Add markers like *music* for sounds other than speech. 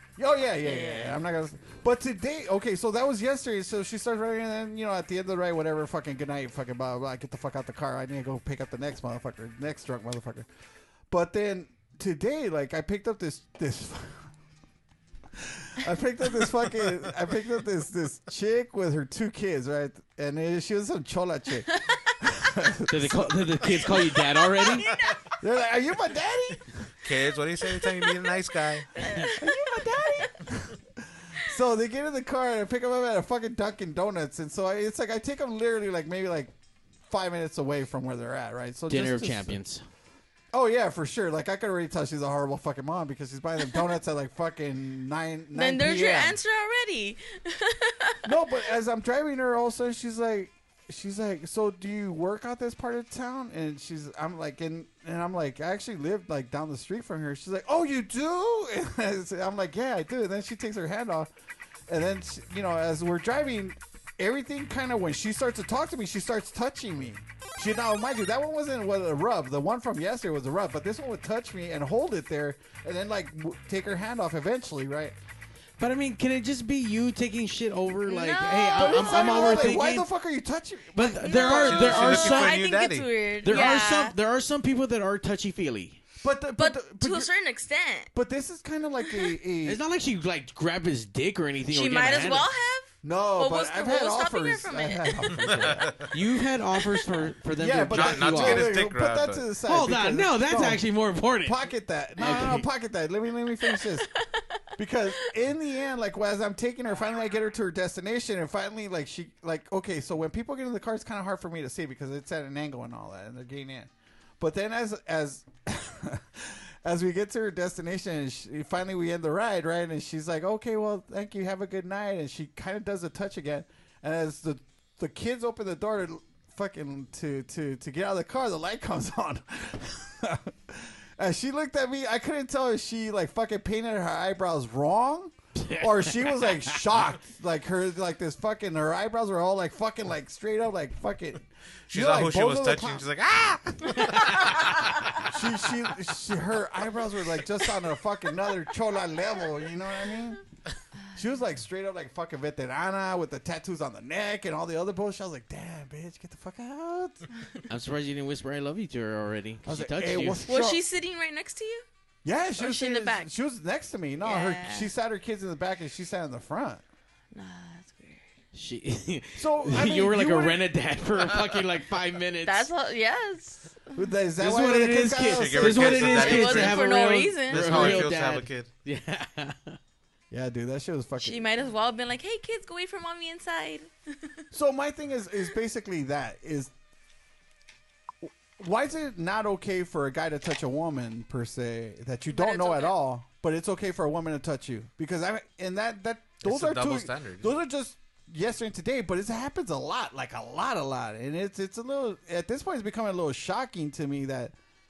Oh yeah, yeah, yeah, yeah. I'm not gonna. But today, okay, so that was yesterday. So she starts running, and then you know, at the end of the ride, whatever, fucking good night, fucking blah blah. blah get the fuck out the car. I need to go pick up the next motherfucker, next drunk motherfucker. But then today, like, I picked up this this. *laughs* I picked up this fucking. I picked up this this chick with her two kids, right? And it, she was some chola chick. Did, *laughs* they call, did the kids call you dad already? They're like, "Are you my daddy?" *laughs* Kids, what do you say every time you meet a nice *laughs* guy? So they get in the car and I pick them up at a fucking Dunkin' Donuts, and so I, it's like I take them literally like maybe like five minutes away from where they're at, right? So just- Dinner of just- Champions. Oh yeah, for sure. Like I could already tell she's a horrible fucking mom because she's buying them donuts at like fucking nine. 9 Then there's your PM. answer already. No, but as I'm driving her, also she's like, she's like, so do you work out this part of town? And she's, I'm like, and and I'm like, I actually live like down the street from here. She's like, oh, you do? *laughs* And I said- I'm like, yeah, I do. And then she takes her hand off, and then she, you know, as we're driving, everything kind of when she starts to talk to me, she starts touching me. She now, mind you, that one wasn't was a rub. The one from yesterday was a rub, but this one would touch me and hold it there, and then like w- take her hand off eventually, right? But I mean, can it just be you taking shit over? Like, No. hey, But I, it's I'm, I'm not like, overthinking. Why the fuck are you touching? me? but there No. are there She's looking are for some a I new think daddy. it's weird. there yeah. are some there are some people that are touchy feely. But the, but, the- to a you're- certain extent, But this is kind of like a, *laughs* a It's not like she like grabbed his dick or anything. or she gave might him a as hand. well have. no. What but was- I've what had was stopping her offers. from I've it? had *laughs* offers. You've had offers for for them yeah, to but jerk not- not that, you to off. get his dick Put that grabbed, to but- the side. Hold on, because- no, that's no, actually more important. Pocket that. No, no, no, Okay. pocket that. Let me let me finish this. Because in the end, like as I'm taking her, finally I get her to her destination, and finally like she like okay. So when people get in the car, it's kind of hard for me to see because it's at an angle and all that, and they're getting in. But then as as *laughs* as we get to her destination, and she, finally we end the ride, right? And she's like, "Okay, well, thank you. Have a good night." And she kind of does a touch again. And as the the kids open the door to fucking to to to get out of the car, the light *laughs* comes on. and she looked at me. I couldn't tell if she like fucking painted her eyebrows *laughs* wrong. or she was like shocked, like her, like this fucking. Her eyebrows were all like fucking, like straight up, like fucking. She you know, saw who she Bozo was the touching. Clown She's like, ah! *laughs* she, she, she, her eyebrows were like just on a fucking another chola level. You know what I mean? She was like straight up like fucking veterana with the tattoos on the neck and all the other bullshit. I was like, damn, bitch, get the fuck out. I'm surprised you didn't whisper "I love you" to her already. I was 'cause she like, touched hey, you. *laughs* what's Was up? she sitting right next to you? Yeah, she or was Oh, she in the sitting- back? She was next to me. No, Yeah. her she sat her kids in the back and she sat in the front. Nah, that's weird. She, *laughs* So I mean, you were like a wouldn't- rent a dad for fucking like five minutes. *laughs* That's all. Yes. Is that this is why what the it kids is, got kids. out of She This gave state? is what it her is, kids a daddy. kids. To It have wasn't a for no real, reason. That's a how it real feels to have a *laughs* dad. kid. Yeah. Yeah, dude, that shit was fucking. She might as well have been like, "Hey, kids, go away from mommy inside." So my thing is is basically that is why is it not okay for a guy to touch a woman per se that you But don't it's know at okay. all, but it's okay for a woman to touch you because I and that that those a are double two standard. those are just yesterday and today, but it happens a lot, like a lot, a lot, and it's it's a little at this point it's becoming a little shocking to me that